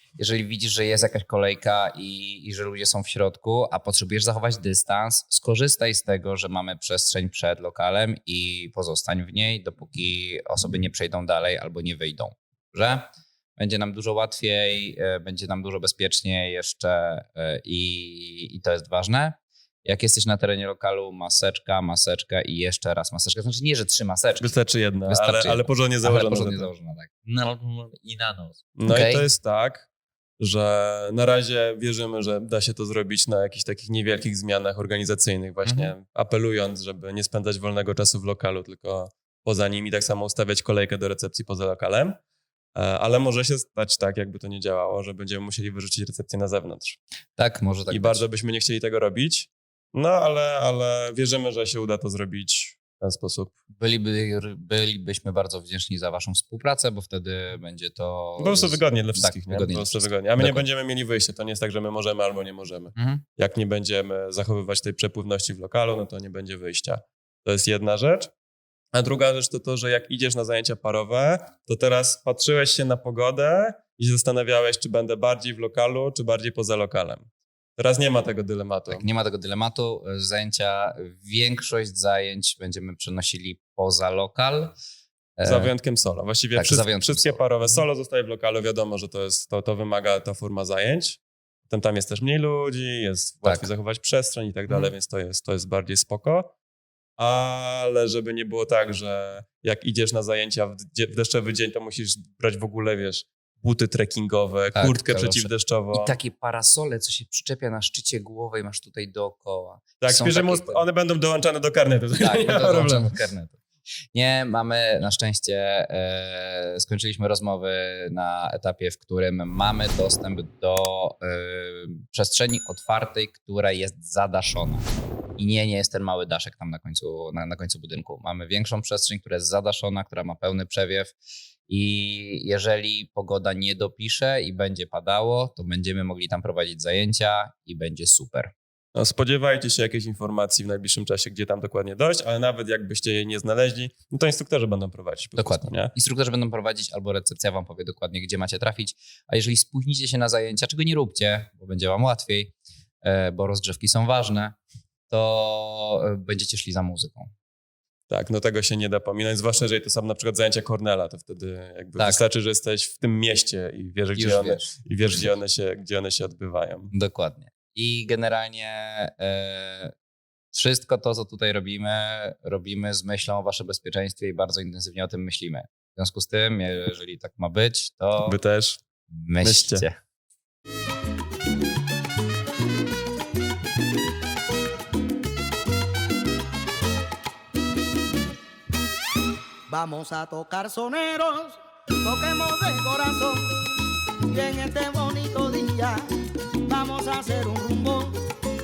Jeżeli widzisz, że jest jakaś kolejka i, i że ludzie są w środku, a potrzebujesz zachować dystans, skorzystaj z tego, że mamy przestrzeń przed lokalem i pozostań w niej, dopóki osoby nie przejdą dalej albo nie wyjdą. Że będzie nam dużo łatwiej, e, będzie nam dużo bezpieczniej jeszcze e, i, i to jest ważne. Jak jesteś na terenie lokalu, maseczka, maseczka i jeszcze raz maseczka. Znaczy nie, że trzy maseczki, Wystarczy jedna, Wystarczy ale, ale jedna. porządnie ale założona. porządnie za to. założona, tak. No, I na nos. No Okej. i to jest tak, że na razie wierzymy, że da się to zrobić na jakichś takich niewielkich zmianach organizacyjnych, właśnie Mhm. apelując, żeby nie spędzać wolnego czasu w lokalu, tylko poza nim i tak samo ustawiać kolejkę do recepcji poza lokalem. E, Ale może się stać tak, jakby to nie działało, że będziemy musieli wyrzucić recepcję na zewnątrz. Tak, może tak I być. bardzo byśmy nie chcieli tego robić. No ale, ale wierzymy, że się uda to zrobić w ten sposób. Byliby, bylibyśmy bardzo wdzięczni za waszą współpracę, bo wtedy będzie to... Po prostu wygodnie dla wszystkich, tak, nie? wygodnie Po prostu wygodnie. A my nie będziemy mieli wyjścia. To nie jest tak, że my możemy albo nie możemy. Mhm. jak nie będziemy zachowywać tej przepływności w lokalu, no to nie będzie wyjścia. To jest jedna rzecz. A druga rzecz to to, że jak idziesz na zajęcia parowe, to teraz patrzyłeś się na pogodę i się zastanawiałeś, czy będę bardziej w lokalu, czy bardziej poza lokalem. Teraz nie ma tego dylematu. Tak, nie ma tego dylematu. Zajęcia, większość zajęć będziemy przenosili poza lokal. E, Za wyjątkiem solo. Właściwie tak, wszys- za wyjątkiem wszystkie solo. parowe solo zostaje w lokalu. Wiadomo, że to, jest, to, to wymaga ta forma zajęć. Potem tam jest też mniej ludzi, jest łatwiej Tak. zachować przestrzeń i tak dalej, Mhm. więc to jest, to jest bardziej spoko. Ale żeby nie było tak, że jak idziesz na zajęcia w deszczowy dzień, to musisz brać w ogóle, wiesz, buty trekkingowe, Tak, kurtkę przeciwdeszczową. I takie parasole, co się przyczepia na szczycie głowy i masz tutaj dookoła. tak, świeże takie- one będą dołączane do karnetu. Tak, nie do karnetu. Nie, mamy na szczęście, e, skończyliśmy rozmowy na etapie, w którym mamy dostęp do e, przestrzeni otwartej, która jest zadaszona. I nie, nie jest ten mały daszek tam na końcu, na, na końcu budynku. Mamy większą przestrzeń, która jest zadaszona, która ma pełny przewiew I jeżeli pogoda nie dopisze i będzie padało, to będziemy mogli tam prowadzić zajęcia i będzie super. No, spodziewajcie się jakiejś informacji w najbliższym czasie, gdzie tam dokładnie dojść, ale nawet jakbyście jej nie znaleźli, no to instruktorzy będą prowadzić. Po Dokładnie. Prostu, nie? Instruktorzy będą prowadzić albo recepcja wam powie dokładnie, gdzie macie trafić. A jeżeli spóźnicie się na zajęcia, czego nie róbcie, bo będzie wam łatwiej, e, bo rozgrzewki są ważne, to e, będziecie szli za muzyką. Tak, no tego się nie da pominąć, zwłaszcza jeżeli to są na przykład zajęcia Cornela, to wtedy jakby Tak. wystarczy, że jesteś w tym mieście i wiesz, Już gdzie one, wiesz. i wiesz gdzie, one się, gdzie one się odbywają. Dokładnie. I generalnie e, wszystko to, co tutaj robimy, robimy z myślą o waszym bezpieczeństwie i bardzo intensywnie o tym myślimy. W związku z tym, jeżeli tak ma być, to Wy też. myślcie. myślcie. Vamos a tocar soneros, toquemos de corazón. Y en este bonito día vamos a hacer un rumbo